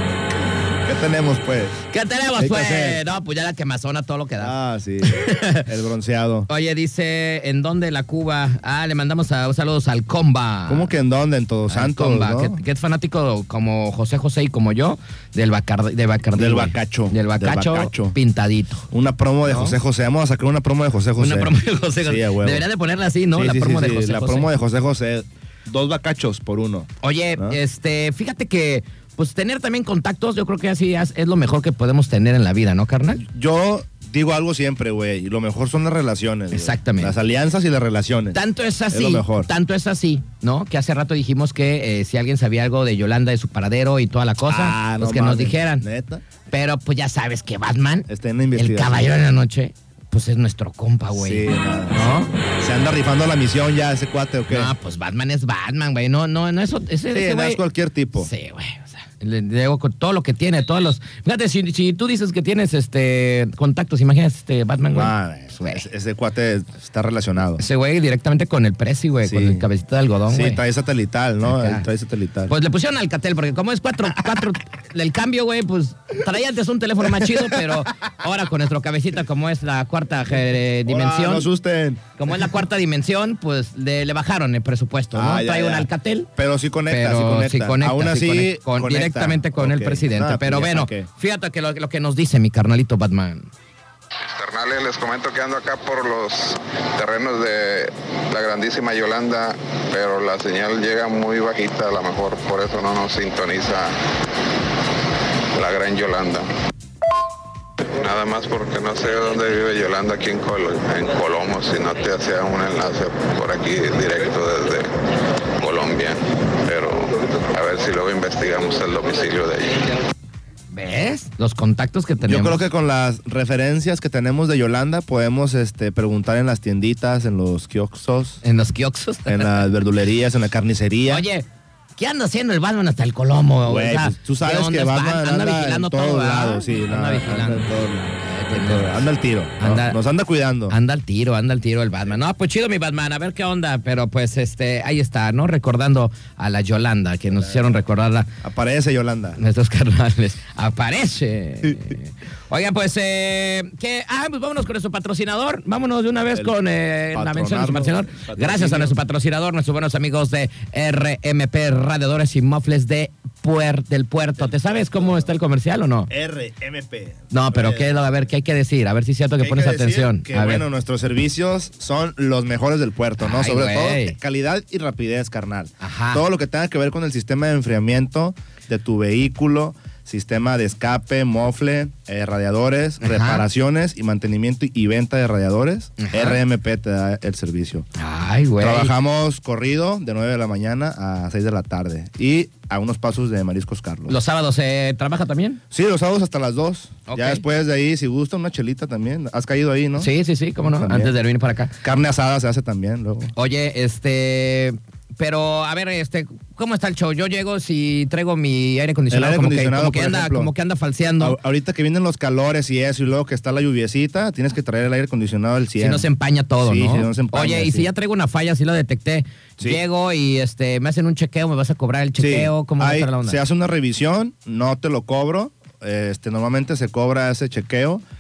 te tenemos, pues? ¿Qué tenemos, Hay que pues? hacer. no, pues ya la quemazona, todo lo que da. Ah, sí. El bronceado. Oye, dice, ¿en dónde la Cuba? Ah, le mandamos a- saludos al Comba. ¿Cómo que en dónde? En Todos Al Santos, Ah, Comba, ¿no? que, que es fanático como José José y como yo, del Bacardí. De Bacardí, Del güey. bacacho, Del del Bacacho, bacacho. pintadito. Una promo de ¿No? José José. Vamos a sacar una promo de José José. Una promo de José José. Sí, a huevo. Deberían de ponerla así, ¿no? Sí, la sí, promo sí, de sí, José La José. promo de ¿Ah? José José. Dos bacachos por uno. Oye, ¿no? este, fíjate que, pues tener también contactos, yo creo que así es, es lo mejor que podemos tener en la vida, ¿no, carnal? Yo digo algo siempre, güey. y Lo mejor son las relaciones. güey. Exactamente. Las alianzas y las relaciones. Tanto es así, lo mejor. tanto es así, ¿no? Que hace rato dijimos que eh, si alguien sabía algo de Yolanda, de su paradero y toda la cosa, Ah, pues no que nos mames. dijeran. Neta. Pero pues ya sabes que Batman, Está en el investigación. caballero de la noche, pues es nuestro compa, güey. Sí, no. ¿No? Se anda rifando la misión ya ese cuate, ¿o qué? No, pues Batman es Batman, güey. No, no, no, eso, ese, Sí, ese no güey- es cualquier tipo. Sí, güey. O sea, le digo con todo lo que tiene, todos los. Fíjate, si, si tú dices que tienes este contactos, imagínate este Batman, güey. Ah, Güey. ese, ese cuate está relacionado. Ese güey directamente con el Prezi, güey, Sí. con el cabecito de algodón, sí, güey. trae satelital, ¿no? Acá. Trae satelital. Pues le pusieron Alcatel, porque como es cuatro, cuatro, el cambio, güey, pues traía antes un teléfono más chido, pero ahora con nuestro cabecita, como es la cuarta eh, Hola, dimensión, no asusten. como es la cuarta dimensión, pues le, le bajaron el presupuesto, ¿no? Ah, ya, Trae un ya. Alcatel. Pero sí conecta, pero sí conecta. sí conecta, Aún sí así, conecta. Con- conecta. directamente con el Ok. presidente. Ah, pero pues ya, bueno, ¿para qué? fíjate que lo, lo que nos dice mi carnalito Batman. Carnales, les comento que ando acá por los terrenos de la grandísima Yolanda, pero la señal llega muy bajita, a lo mejor por eso no nos sintoniza la gran Yolanda. Nada más porque no sé dónde vive Yolanda aquí en, Col- en Colombo, si no te hacía un enlace por aquí directo desde Colombia, pero a ver si luego investigamos el domicilio de ella. ¿Ves? Los contactos que tenemos. Yo creo que con las referencias que tenemos de Yolanda podemos este, preguntar en las tienditas, en los kioscos, En los kioscos. en las verdulerías, en la carnicería. Oye, ¿qué anda haciendo el Batman hasta el Colomo? Güey, O sea, pues, tú sabes ¿qué onda? que Batman anda, vigilando en todos todo, ¿verdad? lados, sí, anda nada, vigilando. en todos Eh, lados. En tiene todos lados. razón. Anda al tiro, ¿no? Anda- nos anda cuidando. Anda al tiro, anda al tiro el Batman. No, pues chido mi Batman, a ver qué onda. Pero pues este, ahí está, ¿no? Recordando a la Yolanda, que nos hicieron recordarla Aparece Yolanda. nuestros carnales. Aparece. Oiga, pues, eh, ¿qué? Ah, pues vámonos con nuestro patrocinador. Vámonos de una vez El con eh, la mención de nuestro patrocinador. patronato, patrocinio. Gracias a nuestro patrocinador, nuestros buenos amigos de RMP Radiadores y Mofles de Puer- del Puerto. ¿Te sabes cómo está el comercial o no? RMP. No, pero ¿qué, a ver, ¿qué hay que decir? A ver si es cierto que Eh, Hay pones decir atención. que, a ver. bueno, nuestros servicios son los mejores del puerto, ¿no? Ay, Sobre güey. todo calidad y rapidez, carnal. Ajá. Todo lo que tenga que ver con el sistema de enfriamiento de tu vehículo, sistema de escape, mofle, eh, radiadores, Ajá. reparaciones y mantenimiento y venta de radiadores, Ajá. RMP te da el servicio. Ay, güey. Trabajamos corrido de 9 de la mañana a 6 de la tarde y a unos pasos de Mariscos Carlos. ¿Los sábados se trabaja también? Sí, los sábados hasta las 2. Ok. Ya después de ahí, si gusta, una chelita también. Has caído ahí, ¿no? Sí, sí, sí, cómo no. También. Antes de venir para acá. Carne asada se hace también luego. Oye, este, pero a ver, este, ¿cómo está el show? Yo llego si traigo mi aire acondicionado, El aire como, que- acondicionado, como que, por anda, ejemplo. como que anda falseando, A- Ahorita que vienen los calores y eso, y luego que está la lluviecita, tienes que traer el aire acondicionado al 100. si no se empaña todo, Sí, ¿no? si no se empaña, Oye, y si sí. ya traigo una falla, si lo detecté, Sí. llego y este, me hacen un chequeo, me vas a cobrar el Sí. chequeo, ¿cómo va a Ahí estar la onda? Se hace una revisión, no te lo cobro. Este, normalmente se cobra ese chequeo,